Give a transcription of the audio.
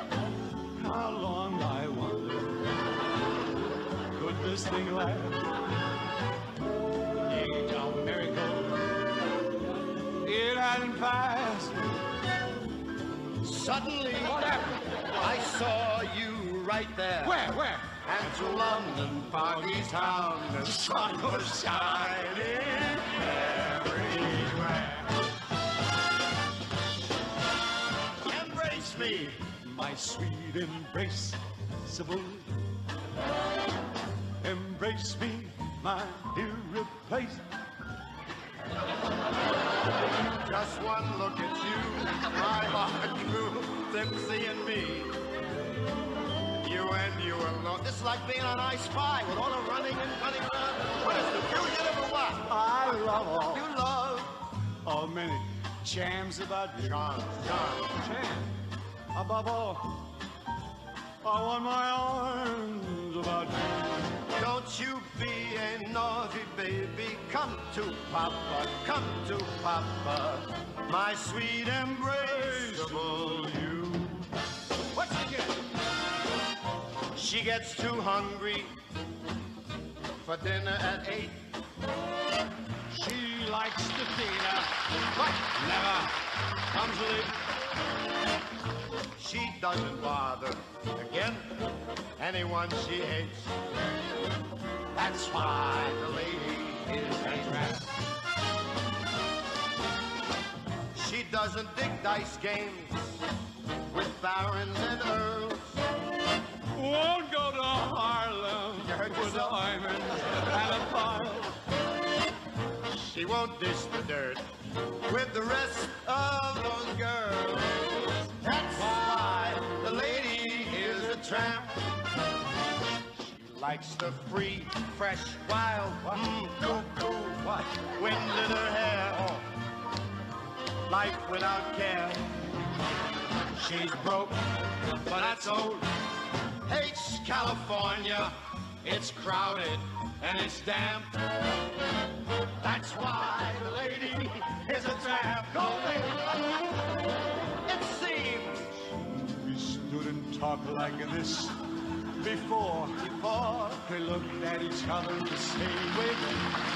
How long, I wonder, could this thing last? Age of miracles, it hadn't passed. Suddenly, What happened? I saw you right there. Where, where? And to London, foggy town, the sun was shining Embrace me, My sweet embrace, Sybil. Embrace me, my irreplaceable. just one look at you, my heart grew thick seeing me. You and you alone. This is like being on I Spy with all the running and running around. What is the fugitive or what? I love all, You love all many jams about you. John, John. Jam. Above all, I want my arms about you. Don't you be a naughty baby. Come to Papa, come to Papa. My sweet embraceable you. What she get? She gets too hungry for dinner at eight. She likes the theater, but never comes late. She doesn't bother again anyone she hates. That's why the lady is a trap. She doesn't dig dice games with barons and earls. Won't go to Harlem You with? She won't dish the dirt with the rest of those girls. That's why the lady is a tramp. She likes the free, fresh, wild, mm, cuckoo, what? Wind in her hair. Life without care. She's broke, but that's old. Hates California. It's crowded and it's damp. Like this before. before We looked at each other the same way.